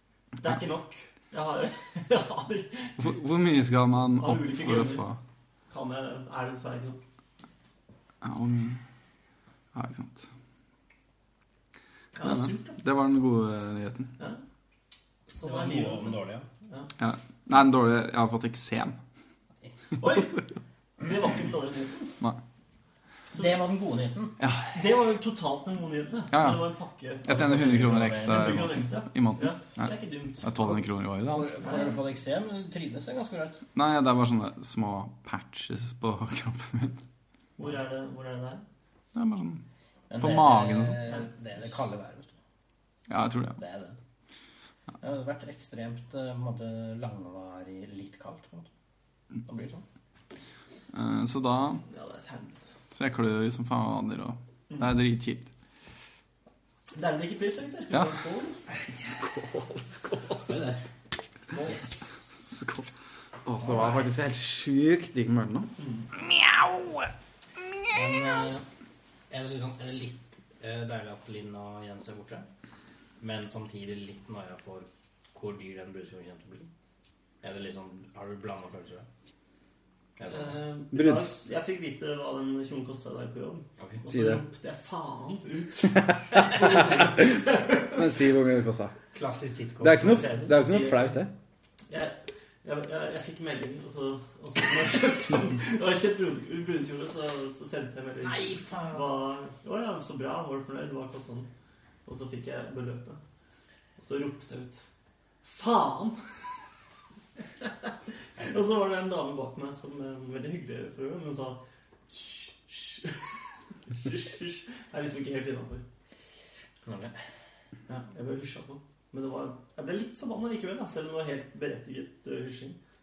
Det er ikke nok. Jeg har, jeg har du? Hvor, hvor mye skal man Av opp ulike for å grunner. få Kan jeg Er det dessverre ikke nok? Ja, hvor mye Ja, ikke sant. Ja, det er surt, da. Det var den gode nyheten. Det Sånn var er noe av livet. den dårlige. Nei, den dårlige Jeg har fått eksem. Oi! Det var ikke den dårlige nyheten. Nei. Så Det var den gode nyheten. det var jo totalt den gode nyheten. Ja, ja. Det var en pakke. Jeg tjener 100 kroner ekstra i 100 kroner måneden. ekstra. I måneden. Ja, det er ikke dumt. Det er 1200 kroner i året, da. Altså. Har du fått eksem? Trynet ser ganske bra ut. Nei, det er bare sånne små patches på kroppen min. Hvor er det, hvor er det der? Det er bare sånn Men På det er- magen og Det er det kalde været, vet du. Ja, jeg tror det. Det er det. Det har vært ekstremt eh, på en måte, langvarig litt kaldt. på en måte. Da blir det sånn. Eh, Så da Ja, det er et helvete. Så jeg klør jo som fader, og det er dritkjipt. Det er en drikkepils, gutter. Skal vi Ja. ta en skål? Skal vi det? Skål. Skål. Åh, det var faktisk helt sjukt digg med øl nå. Men eh, er det litt, sånn, er det litt eh, deilig at Linn og Jens er borte? Men samtidig litt noia for hvor dyr den brudekjolen kommer til å bli? Er det litt sånn, Har du blanda følelser der? Er det sånn, Eh, Brudd. i dag- Jeg fikk vite hva den kjolen kosta i dag på jobb. ok. Og Si så det. ropte jeg faen ut. Men si hvor mye det kosta. Klassisk sitcom. Det er ikke noe, det er ikke noe flaut, det. Jeg, jeg, jeg, jeg fikk melding, og så, og så når jeg kjøpte, når jeg kjøpte brud- brudekjole, så, så sendte jeg melding. Nei, faen! Hva, å ja, så bra. Var du fornøyd? Hva kostet den? Og så fikk jeg beløpet. Og så ropte jeg ut Faen! og så var det en dame bak meg som eh, var veldig hyggelig, for øvrig, men hun sa Hysj, hysj. Hysj, hysj. Jeg er liksom ikke helt innafor. Norge. Ja, jeg ble hysja på. Men det var, jeg ble litt forbanna likevel, da, selv om det var helt berettiget eh, hysjing.